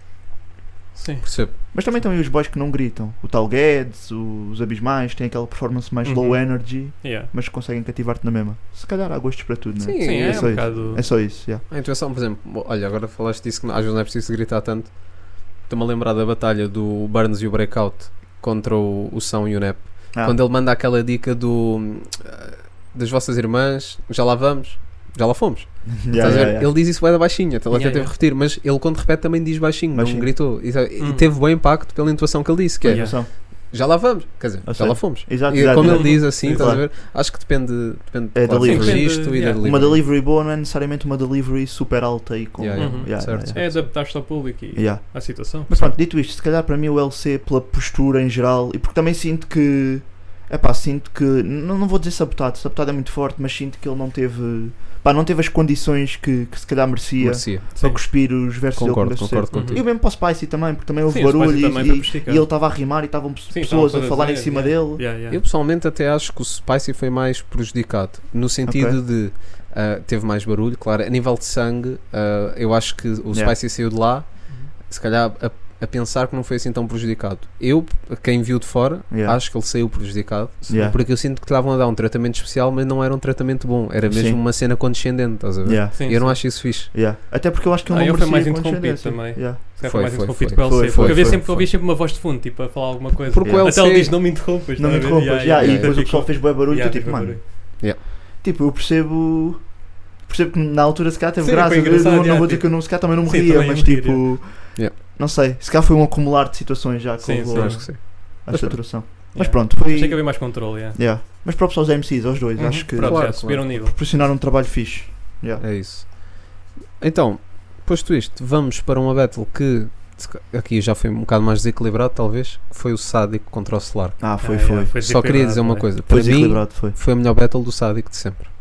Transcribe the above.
Sim. Percebo. Mas também estão aí os boys que não gritam. O tal Guedes, o- os Abismais, têm aquela performance mais Uhum. low energy, Yeah. mas conseguem cativar-te na mesma. Se calhar há gostos para tudo, né? Sim, Sim, é, é um só isso. bocado. É só isso, yeah. A intuação, por exemplo, olha, agora falaste disso que não- às vezes não é preciso gritar tanto. Estou-me a lembrar da batalha do Burns e o Breakout contra o, o São e o Nep. Ah. Quando ele manda aquela dica do hum, ah, das vossas irmãs, já lá vamos, já lá fomos. Yeah, Estás a ver? yeah, yeah. Ele diz isso bem da baixinha, então ele Yeah, até teve yeah. que repetir, mas ele quando repete também diz baixinho, Baixinho. não gritou. E, sabe, e Hum. teve bom impacto pela intuação que ele disse, que é, Yeah. Noção. já lá vamos, quer dizer, Ah, já lá sim. fomos. Exato, E exato, como ele exato. diz assim, Sim, estás a claro. ver? Acho que depende, depende É claro, delivery. do registro e Depende, yeah. da delivery. Uma delivery boa não é necessariamente uma delivery super alta e com. Yeah, yeah. Uhum. Yeah, Certo. yeah, É adaptar-se ao público e yeah. Yeah. à situação. Mas pronto, dito isto, se calhar para mim o LC pela postura em geral e porque também sinto que. É pá, sinto que. Não, não vou dizer sabotado, sabotado é muito forte, mas sinto que ele não teve. Pá, não teve as condições que, que se calhar merecia Merecia. para cuspir os versos Concordo, dele com o concordo ser. contigo. E eu mesmo para o Spicy também, porque também houve Sim, o barulho Spicy e, também foi e- prejudicado. e ele estava a rimar e estavam estavam pessoas a todas falar em a- cima dele. Yeah, yeah. Eu pessoalmente até acho que o Spicy foi mais prejudicado, no sentido de ah, teve mais barulho, claro, a nível de sangue, ah, eu acho que o Yeah. Spicy saiu de lá, Uhum. se calhar a, a pensar que não foi assim tão prejudicado. Eu, quem viu de fora, Yeah. acho que ele saiu prejudicado, Yeah. porque eu sinto que estavam a dar um tratamento especial, mas não era um tratamento bom, era mesmo Sim. uma cena condescendente, estás a ver? Yeah, Sim, E eu não sim. acho isso fixe. yeah. Até porque eu acho que ele Ah, não ele foi merecia mais com interrompido condescendência. também. Yeah. Se calhar Foi, foi mais foi, interrompido com foi. o Foi, LC. foi, Porque havia foi, sempre, foi. ouvi sempre uma voz de fundo, tipo, a falar alguma coisa. Porque o Yeah. Até LC ele diz, não me interrompas. Não me estás a ver? interrompas. Yeah, e yeah, depois o Ficou- pessoal fez bué barulho e eu Yeah, tipo, ficou mano. barulho. Tipo, eu percebo. Percebo que na altura se calhar teve Sim, graça. foi Eu não, engraçado, não yeah, vou dizer tipo- que eu não, se calhar também não Sim, morria, também mas não morria. tipo. Yeah. Não sei, se calhar foi um acumular de situações já que Sim, levou sim. Eu à- acho que sim. à Mas saturação. Mas Yeah. pronto, foi. Achei que havia mais controle, yeah. yeah. Mas para o pessoal dos MCs, aos dois, Uhum. acho que Pronto, Claro, já, subiram o nível. proporcionaram um trabalho fixe. Yeah. É isso. Então, posto isto, vamos para uma battle que se ca- aqui já foi um bocado mais desequilibrado, talvez, que foi o Sádico contra o Solar. Ah, foi, Ah, foi. yeah, foi Só queria dizer uma desequilibrado, né? coisa, Foi para mim desequilibrado, foi. foi a melhor battle do Sádico de sempre.